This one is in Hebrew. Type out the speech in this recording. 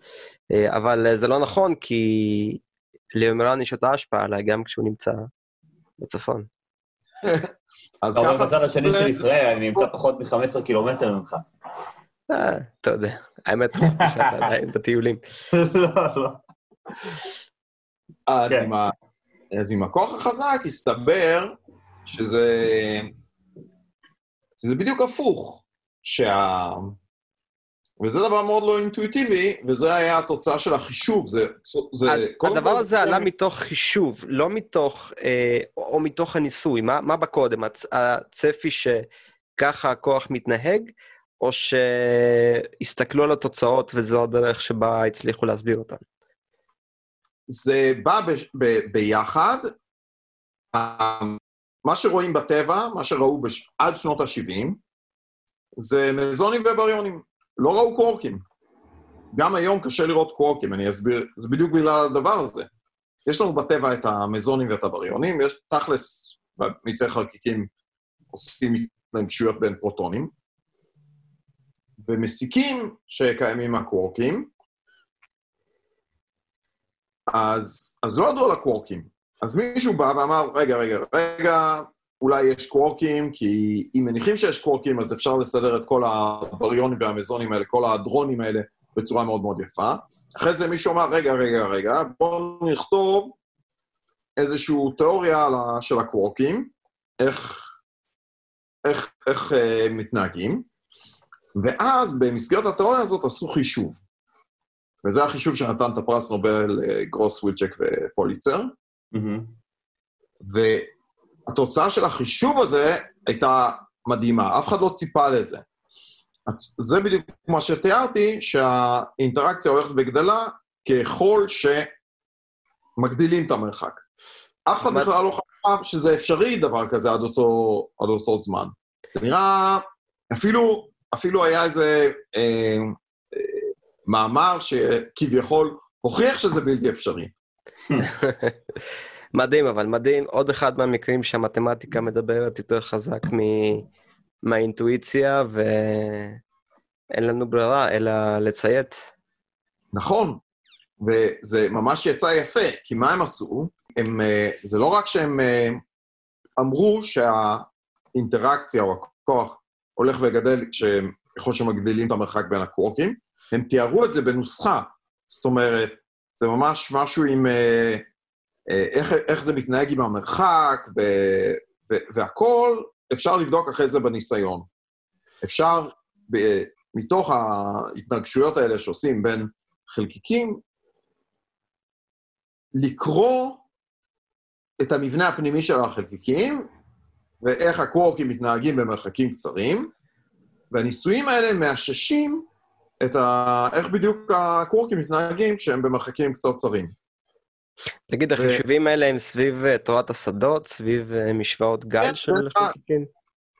אבל זה לא נכון, כי ליומירן יש אותה השפעה עליי גם כשהוא נמצא בצפון. אז אבל ככה... בצד השני של ישראל, אני נמצא פחות מ-15 קילומטר ממך. אה, אתה יודע, האמת, שאתה עדיין בטיולים. לא, לא. אז, כן. אז עם הכוח החזק הסתבר שזה... שזה בדיוק הפוך. שה... וזה דבר מאוד לא אינטואיטיבי, וזה היה התוצאה של החישוב. זה... זה אז הדבר הזה זה- עלה מתוך חישוב, לא מתוך, אה, או מתוך הניסוי. מה, מה בקודם? הצ- הצפי שככה הכוח מתנהג, או שהסתכלו על התוצאות וזו הדרך שבה הצליחו להסביר אותן? זה בא ב, ב, ביחד. ה- מה שרואים בטבע, מה שראו בש, עד שנות ה-70, זה מזונים ובריונים. לא ראו קוורקים. גם היום קשה לראות קוורקים, אני אסביר, זה בדיוק בגלל הדבר הזה. יש לנו בטבע את המזונים ואת הבריונים, יש תכלס, במיצי חלקיקים עושים התנגשויות בין פרוטונים, ומסיקים שקיימים הקוורקים, אז, אז לא ידעו על הקוורקים. אז מישהו בא ואמר, רגע, רגע, רגע, אולי יש קוורקים, כי אם מניחים שיש קוורקים, אז אפשר לסדר את כל הבריונים והמזונים האלה, כל הדרונים האלה, בצורה מאוד מאוד יפה. אחרי זה מישהו אמר, רגע, רגע, רגע, בואו נכתוב איזושהי תיאוריה של הקוורקים, איך, איך, איך אה, מתנהגים, ואז במסגרת התיאוריה הזאת עשו חישוב. וזה החישוב שנתן את הפרס נובל אה, גרוס, ווילצ'ק ופוליצר. מהמם. והתוצאה של החישוב הזה הייתה מדהימה, אף אחד לא ציפה לזה. זה בדיוק מה שתיארתי, שהאינטראקציה הולכת וגדלה ככל שמגדילים את המרחק. אף אחד בכלל לא חשב שזה אפשרי דבר כזה עד אותו, עד אותו זמן. זה נראה, אפילו, אפילו היה איזה אה, אה, מאמר שכביכול הוכיח שזה בלתי אפשרי. מדהים, אבל מדהים. עוד אחד מהמקרים שהמתמטיקה מדברת יותר חזק מ- מהאינטואיציה, ואין לנו ברירה אלא לציית. נכון, וזה ממש יצא יפה, כי מה הם עשו? הם, אה, זה לא רק שהם אה, אמרו שהאינטראקציה או הכוח הולך וגדל ככל שמגדילים את המרחק בין הקוורקים, הם תיארו את זה בנוסחה. זאת אומרת, זה ממש משהו עם אה, איך, איך זה מתנהג עם המרחק, ו, ו, והכול אפשר לבדוק אחרי זה בניסיון. אפשר ב, מתוך ההתנגשויות האלה שעושים בין חלקיקים, לקרוא את המבנה הפנימי של החלקיקים ואיך הקוורקים מתנהגים במרחקים קצרים, והניסויים האלה מאששים את ה... איך בדיוק הקוורקים מתנהגים כשהם במרחקים קצרצרים. תגיד, ו... החישובים האלה הם סביב uh, תורת השדות, סביב uh, משוואות גל כן, של חלקיקים?